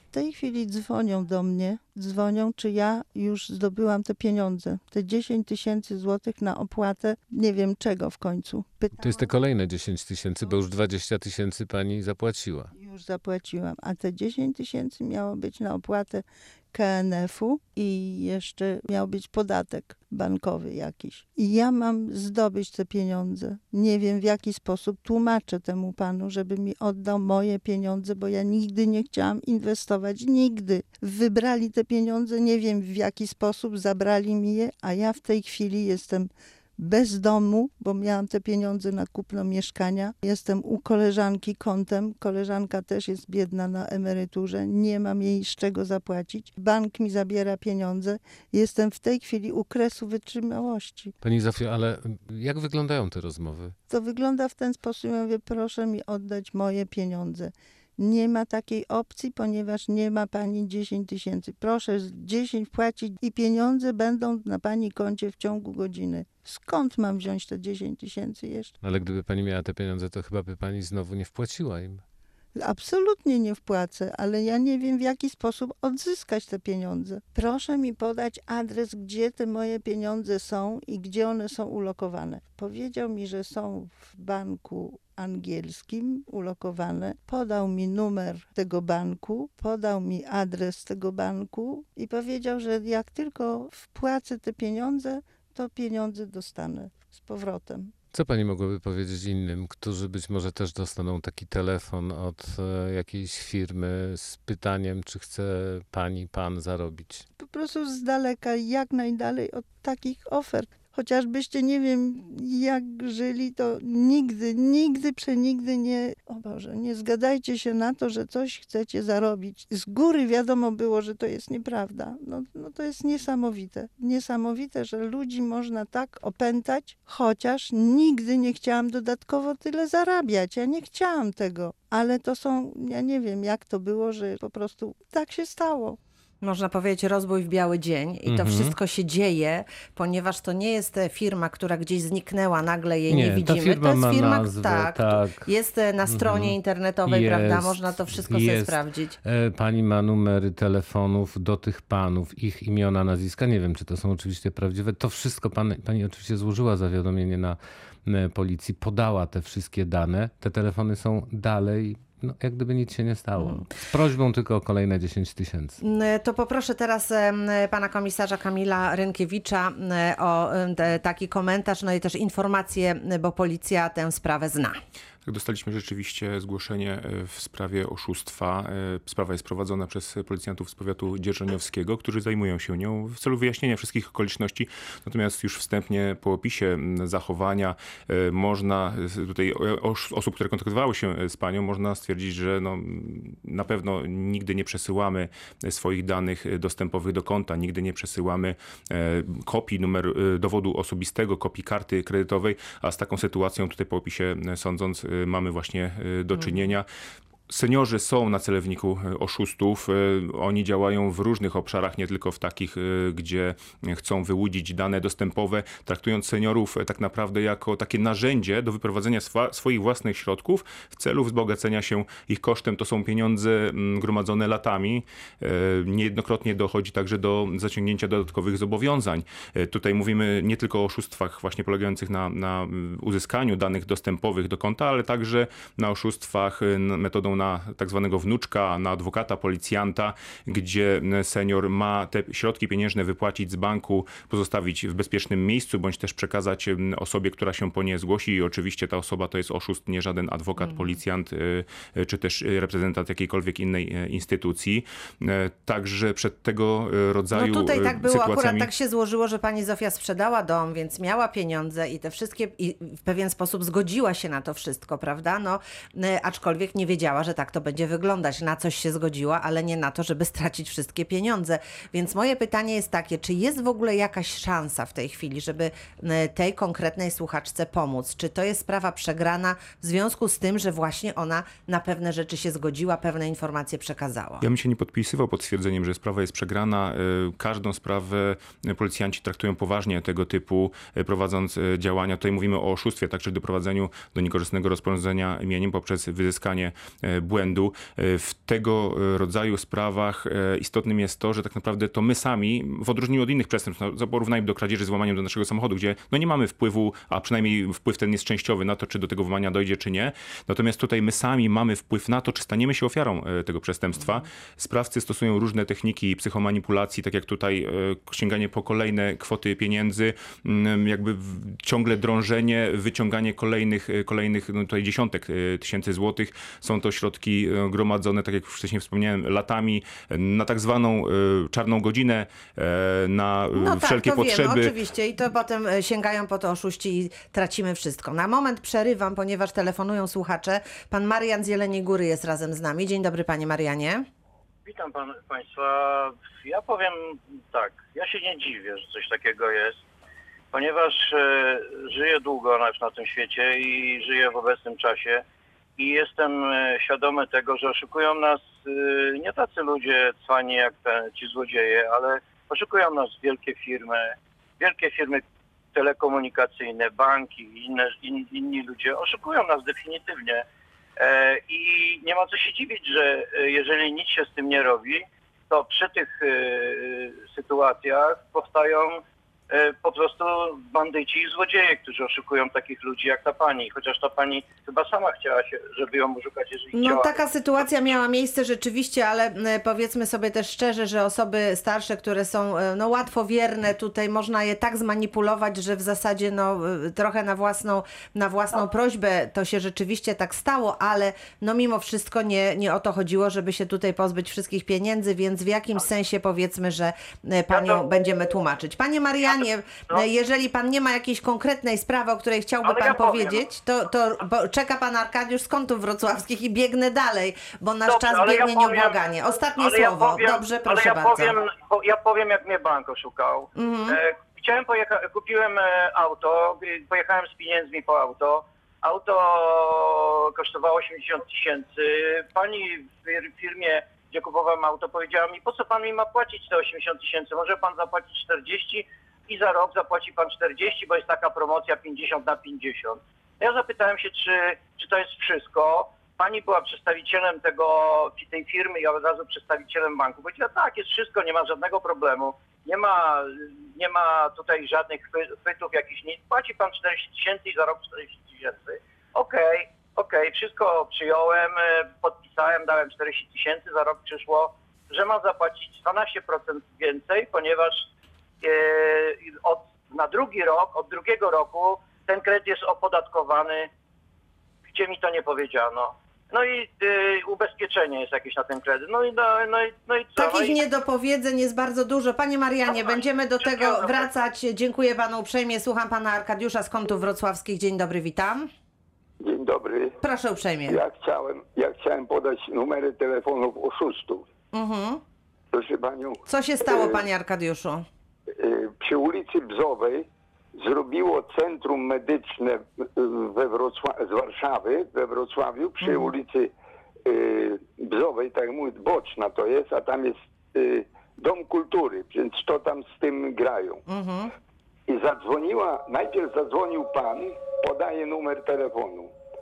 W tej chwili dzwonią do mnie, dzwonią, czy ja już zdobyłam te pieniądze, te 10 tysięcy złotych na opłatę, nie wiem czego w końcu. Pytałam, To jest te kolejne 10 tysięcy, bo już 20 tysięcy pani zapłaciła. już zapłaciłam, a te 10 tysięcy miało być na opłatę KNF-u i jeszcze miał być podatek bankowy jakiś. I ja mam zdobyć te pieniądze. Nie wiem w jaki sposób tłumaczę temu panu, żeby mi oddał moje pieniądze, bo ja nigdy nie chciałam inwestować, nigdy. Wybrali te pieniądze, nie wiem w jaki sposób, zabrali mi je, a ja w tej chwili jestem bez domu, bo miałam te pieniądze na kupno mieszkania. Jestem u koleżanki kątem. Koleżanka też jest biedna na emeryturze. Nie mam jej z czego zapłacić. Bank mi zabiera pieniądze. Jestem w tej chwili u kresu wytrzymałości. Pani Zofio, ale jak wyglądają te rozmowy? To wygląda w ten sposób. Ja mówię, proszę mi oddać moje pieniądze. Nie ma takiej opcji, ponieważ nie ma pani 10 tysięcy. Proszę z 10 płacić i pieniądze będą na pani koncie w ciągu godziny. Skąd mam wziąć te 10 tysięcy jeszcze? Ale gdyby pani miała te pieniądze, to chyba by pani znowu nie wpłaciła im. Absolutnie nie wpłacę, ale ja nie wiem w jaki sposób odzyskać te pieniądze. Proszę mi podać adres, gdzie te moje pieniądze są i gdzie one są ulokowane. Powiedział mi, że są w banku angielskim ulokowane. Podał mi numer tego banku, podał mi adres tego banku i powiedział, że jak tylko wpłacę te pieniądze, to pieniądze dostanę z powrotem. Co pani mogłaby powiedzieć innym, którzy być może też dostaną taki telefon od e, jakiejś firmy z pytaniem, czy chce pani, pan zarobić? po prostu z daleka, jak najdalej od takich ofert. Chociażbyście nie wiem jak żyli, to nigdy, nigdy, przenigdy nie, o Boże, nie zgadajcie się na to, że coś chcecie zarobić. Z góry wiadomo było, że to jest nieprawda. No, no to jest niesamowite. Niesamowite, że ludzi można tak opętać, chociaż nigdy nie chciałam dodatkowo tyle zarabiać. Ja nie chciałam tego. Ale to są, ja nie wiem jak to było, że po prostu tak się stało. Można powiedzieć rozbój w biały dzień i to Mhm. wszystko się dzieje, ponieważ to nie jest e, firma, która gdzieś zniknęła, nagle jej nie, Nie, ta widzimy. to jest ma firma, nazwę, tak, tak. Jest e, na stronie internetowej, Jest, prawda? Można to wszystko sobie jest. sprawdzić. E, Pani ma numery telefonów do tych panów, ich imiona, nazwiska. Nie wiem, czy to są oczywiście prawdziwe. To wszystko pani, pani oczywiście złożyła zawiadomienie na policji, podała te wszystkie dane. Te telefony są dalej, no, jak gdyby nic się nie stało. Mm. Z prośbą tylko o kolejne 10 tysięcy. N- To poproszę teraz pana komisarza Kamila Rynkiewicza m, o taki komentarz, no i też informacje, m, bo policja tę sprawę zna. Tak, dostaliśmy rzeczywiście zgłoszenie e, w sprawie oszustwa. E, Sprawa jest prowadzona przez policjantów z powiatu dzierżoniowskiego, którzy zajmują się nią w celu wyjaśnienia wszystkich okoliczności. Natomiast już wstępnie po opisie zachowania e, można tutaj osób, które kontaktowały się z panią, można stwierdzić, że no, na pewno nigdy nie przesyłamy swoich danych dostępowych do konta, nigdy nie przesyłamy kopii numer e, dowodu osobistego, kopii karty kredytowej, a z taką sytuacją tutaj po opisie sądząc mamy właśnie e, do czynienia. Seniorzy są na celowniku e, oszustów. E, Oni działają w różnych obszarach, nie tylko w takich, e, gdzie chcą wyłudzić dane dostępowe, traktując seniorów tak naprawdę jako takie narzędzie do wyprowadzenia swa- swoich własnych środków w celu wzbogacenia się ich kosztem. To są pieniądze mm, gromadzone latami. Niejednokrotnie dochodzi także do zaciągnięcia dodatkowych zobowiązań. Tutaj mówimy nie tylko o oszustwach właśnie polegających na, na mm, uzyskaniu danych dostępowych do konta, ale także na oszustwach metodą na tak zwanego wnuczka, na adwokata, policjanta, gdzie senior ma te środki pieniężne wypłacić z banku, pozostawić w bezpiecznym miejscu, bądź też przekazać osobie, która się po nie zgłosi i oczywiście ta osoba to jest oszust, nie żaden adwokat, policjant, e, e, czy też e, reprezentant jakiejkolwiek innej e, instytucji. E, Także przed tego e, rodzaju No tutaj tak było, akurat sytuacjami... tak się złożyło, że pani Zofia sprzedała dom, więc miała pieniądze i te wszystkie, i w pewien sposób zgodziła się na to wszystko, prawda? No, y, aczkolwiek nie wiedziała, że tak to będzie wyglądać. Na coś się zgodziła, ale nie na to, żeby stracić wszystkie pieniądze. Więc moje pytanie jest takie, czy jest w ogóle jakaś szansa w tej chwili, żeby e, tej konkretnej słuchaczce pomóc? Czy to jest sprawa przegrana w związku z tym, że właśnie ona na pewne rzeczy się zgodziła, pewne informacje przekazała? Ja bym się nie podpisywał pod stwierdzeniem, że sprawa jest przegrana. Y, Każdą sprawę y, policjanci traktują poważnie tego typu, prowadząc działania. Tutaj mówimy o oszustwie, także doprowadzeniu do niekorzystnego rozporządzenia mieniem poprzez wyzyskanie błędu. Y, W tego y, rodzaju sprawach istotnym jest to, że tak naprawdę to my sami, w odróżnieniu od innych przestępstw, no, porównajmy do kradzieży z włamaniem do naszego samochodu, gdzie no nie mamy wpływu, a przynajmniej wpływ ten jest częściowy na to, czy do tego włamania dojdzie, czy nie. Natomiast tutaj my sami mamy wpływ na to, czy staniemy się ofiarą e, tego przestępstwa. Sprawcy stosują różne techniki psychomanipulacji, tak jak tutaj e, sięganie po kolejne kwoty pieniędzy, mm, jakby ciągle drążenie, wyciąganie kolejnych, e, kolejnych no tutaj dziesiątek e, tysięcy złotych. Są to środki e, gromadzone, tak jak już wcześniej wspomniałem, latami na tak zwaną e, czarną godzinę, e, na e, wszelkie tak, to potrzeby. Wiemy, oczywiście i to potem sięgają po to oszuści i tracimy wszystko. Na moment przerywam, ponieważ telefonują słuchacze. Pan Marian z Jeleniej Góry jest razem z nami. Dzień dobry panie Marianie. Witam pan, Państwa. Ja powiem tak, ja się nie dziwię, że coś takiego jest, ponieważ e, żyję długo na, na tym świecie i żyję w obecnym czasie i jestem e, świadomy tego, że oszukują nas e, nie tacy ludzie cwani jak te, ci złodzieje, ale oszukują nas wielkie firmy, wielkie firmy telekomunikacyjne, banki inne, in, inni ludzie. Oszukują nas definitywnie. E, I nie ma co się dziwić, że jeżeli nic się z tym nie robi, to przy tych sytuacjach powstają po prostu bandyci i złodzieje, którzy oszukują takich ludzi jak ta pani. Chociaż ta pani chyba sama chciała się, żeby ją oszukać, jeżeli No chciała. taka sytuacja miała miejsce rzeczywiście, ale e, powiedzmy sobie też szczerze, że osoby starsze, które są e, no, łatwowierne, tutaj można je tak zmanipulować, że w zasadzie no, e, trochę na własną, na własną prośbę to się rzeczywiście tak stało, ale no mimo wszystko nie, nie o to chodziło, żeby się tutaj pozbyć wszystkich pieniędzy, więc w jakimś sensie powiedzmy, że e, panią to- będziemy tłumaczyć. Panie Marianie, no. e, jeżeli pan nie ma jakiejś konkretnej sprawy, o której chciałby Ale pan ja powiedzieć, to, to czeka pan Arkadiusz z kątów wrocławskich i biegnę dalej, bo nasz Dobrze, czas ja biegnie powiem- nieubłaganie. Ostatnie ale ja słowo. powiem- Dobrze, proszę ale ja bardzo. Mhm. Powiem, po, ja powiem, jak mnie bank oszukał. E, chciałem pojechać, kupiłem e, auto, pojechałem z pieniędzmi po auto. Auto kosztowało 80 tysięcy. Pani w fir- firmie, gdzie kupowałem auto, powiedziała mi, po co pan mi ma płacić te 80 tysięcy? Może pan zapłacić 40 i za rok zapłaci pan 40, bo jest taka promocja 50 na 50. Ja zapytałem się, czy, czy to jest wszystko. Pani była przedstawicielem tego, tej firmy i od razu przedstawicielem banku. Powiedziała, tak, jest wszystko, nie ma żadnego problemu. Nie ma, nie ma tutaj żadnych chwy- chwytów jakichś nic. Płaci pan 40 tysięcy i za rok 40 tysięcy. Okej, okej, wszystko przyjąłem, e, podpisałem, dałem 40 tysięcy, za rok przyszło, że mam zapłacić 12% więcej, ponieważ od, na drugi rok, od drugiego roku ten kredyt jest opodatkowany, gdzie mi to nie powiedziano. No i y, ubezpieczenie jest jakieś na ten kredyt. No i, no, no, i, no i co? No Takich i, niedopowiedzeń jest bardzo dużo. Panie Marianie, No, będziemy do tego wracać. Dziękuję panu uprzejmie. Słucham pana Arkadiusza z kątów wrocławskich. Dzień dobry, witam. Dzień dobry. Proszę uprzejmie. Ja chciałem, ja chciałem podać numery telefonów oszustów. Mhm. Proszę panią, Co się stało, E, panie Arkadiuszu? Y, przy ulicy Bzowej zrobiło centrum medyczne we z Warszawy, we Wrocławiu, przy Mhm. ulicy y, Bzowej, tak jak mówię, boczna to jest, a tam jest y, Dom Kultury, więc to tam z tym grają. Mhm. I zadzwoniła, najpierw zadzwonił pan, podaje numer telefonu